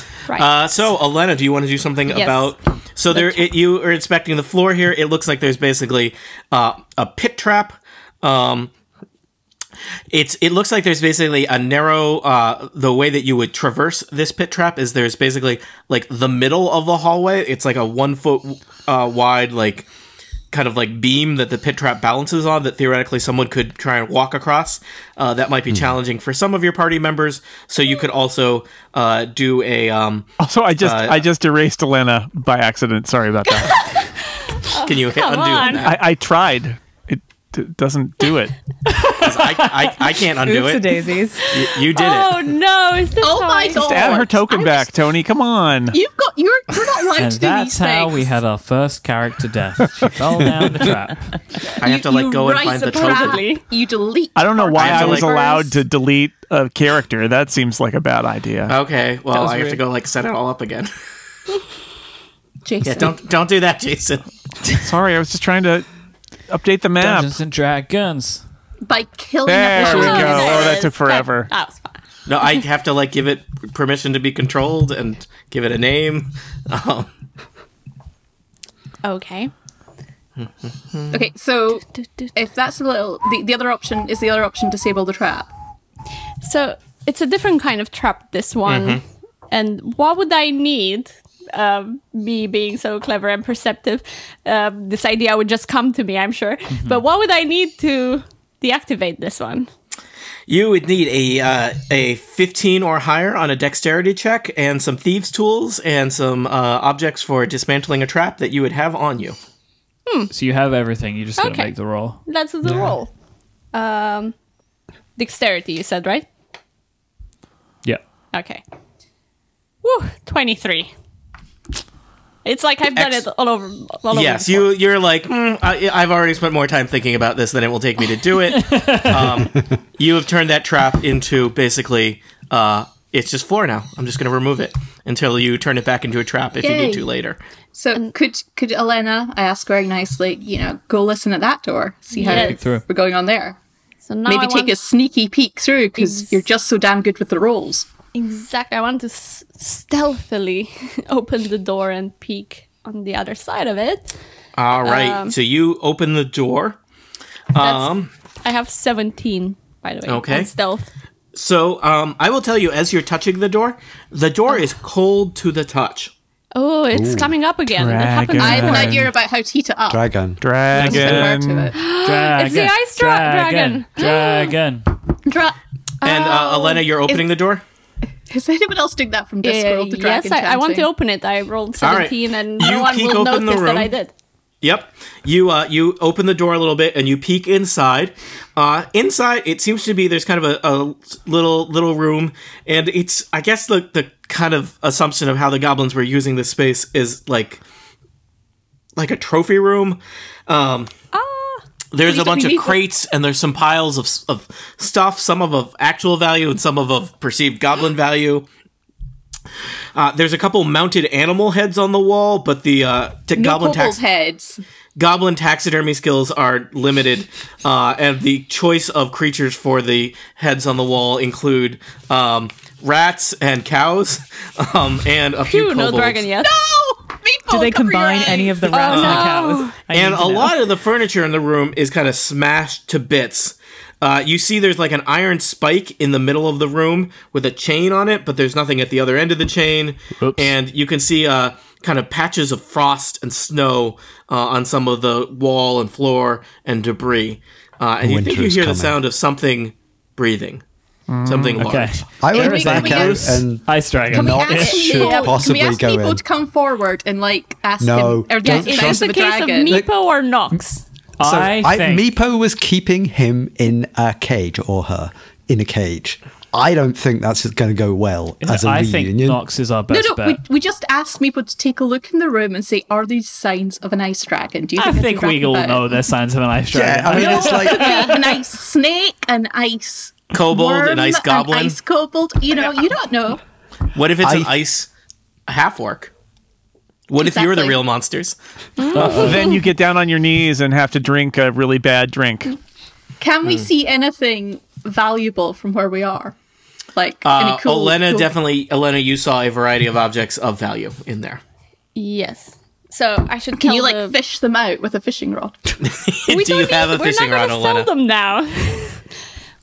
Right. Uh, so, Elena, do you want to do something about? So there, it, you are inspecting the floor here. It looks like there's basically uh, a pit trap. Um, it's it looks like there's basically a narrow uh, the way that you would traverse this pit trap is there's basically like the middle of the hallway. It's like a one foot uh, wide like kind of like beam that the pit trap balances on that theoretically someone could try and walk across. Uh, that might be challenging for some of your party members. So you could also uh, do a. Um, Also, I just Uh, I just erased Elena by accidcident. Sorry about that. can you hit undo on. on that? I, I tried. It d- doesn't do it. 'Cause I, I, I can't undo Oops, the it. daisies. You, you did it. Oh no! Is this Oh how my I- God. Just add her token I back, was- Tony. Come on. You've got you're you're not allowed And to do that's these how things. we had our first character death. She fell down the trap. I have to like go and find the Uh, trophy. trap. You delete. I don't know why have I to, was like- allowed to delete a character. That seems like a bad idea. Okay, well was I have to weird. go like set it all up again. Jason. Yeah, don't don't do that, Jason. Sorry, I was just trying to update the map. Dungeons and Dragons. by killing There we go. officials. Oh, that took Yes. forever. That was fun. No, I have to like give it permission to be controlled and give it a name. Um, Okay. Okay, so if that's a little, the, the other option is the other option disable the trap. So it's a different kind of trap. This one, and what would I need? Um, me being so clever and perceptive, um, this idea would just come to me, I'm sure. But what would I need to deactivate this one? You would need a uh, a fifteen or higher on a dexterity check, and some thieves' tools, and some uh, objects for dismantling a trap that you would have on you. So you have everything. You just gotta Okay. make the roll. That's the roll. Um, dexterity, you said, right? Yeah. Okay. Woo, 23. It's like I've done Ex- it all over. All over yes, before. you you're like "Hmm, I, I've already spent more time thinking about this than it will take me to do it. um, you have turned that trap into basically uh, it's just floor now. I'm just going to remove it until you turn it back into a trap if you Yay. need to later. So could could Elena, I asked very nicely, you know, go listen at that door, see how Yes. Peek through. we're going on there. So now Maybe I take want, a sneaky peek through because you're just so damn good with the rolls. Exactly. I want to s- stealthily open the door and peek on the other side of it. All right, so you open the door. That's- Um, I have 17, by the way. Okay. on stealth. So um, I will tell you as you're touching the door, the door is cold to the touch. Oh, it's coming up again. It happens. Dragon. I have an Um, idea about how to heat it up. Dragon. Similar Dragon. to it. Dragon. the ice dra- Dragon. Dragon. Dra- And uh, Elena, you're opening the door. Is anyone else doing that from Discworld? Uh, the dragon yes, I, I want to chanting? open it. I rolled right. 17 and You no one peek will open the notice that I room. did. Yep. You uh, you open the door a little bit and you peek inside. Uh, inside, it seems to be there's kind of a, a little little room, and it's I guess the the kind of assumption of how the goblins were using this space is like like a trophy room. Um, There's a bunch of crates and there's some piles of, s- of stuff, some of, of actual value and some of, of perceived goblin value. Uh, there's a couple mounted animal heads on the wall, but the uh, t- No goblin kobolds' tax- heads. goblin taxidermy skills are limited, uh, and the choice of creatures for the heads on the wall include um, rats and cows, um, and a few Phew, no kobolds. dragon yet. No, meatball. Oh, Do they combine any of the rats and the cows? I and need a to know. lot of the furniture in the room is kind of smashed to bits. Uh, you see, there's like an iron spike in the middle of the room with a chain on it, but there's nothing at the other end of the chain. Oops. And you can see uh, kind of patches of frost and snow uh, on some of the wall and floor and debris. Uh, and you think Winter you is hear the coming. sound of something breathing, something Okay. large. I Can would we- can back we out ask- and Ice dragon. we Not ask- it. should people, possibly can we ask go people in. to come forward and like ask No, him or don't Yes, yes, Is trust- this it's the the case of dragon. Meepo or Nox? So I, I, think Meepo was keeping him in a cage or her in a cage. I don't think that's going to go well as a I think reunion. Nox is our no, best no, bet. we, we just asked people to take a look in the room and say, are these signs of an ice dragon? Do you I think, think we all know the signs of an ice dragon. yeah, I mean it's like an ice snake, an ice Kobold, worm, an ice goblin. ice kobold. You know, you don't know. What if it's an I- ice half orc? What if you're the Exactly. real monsters? then you get down on your knees and have to drink a really bad drink. Can Hmm. we see anything valuable from where we are? Like Uh, any cool, Elena cool- definitely. Elena, you saw a variety of objects of value in there. Yes. So I should Can tell you like the- fish them out with a fishing rod? We Do don't you have need- a fishing we're not rod, gonna sell Elena? them now.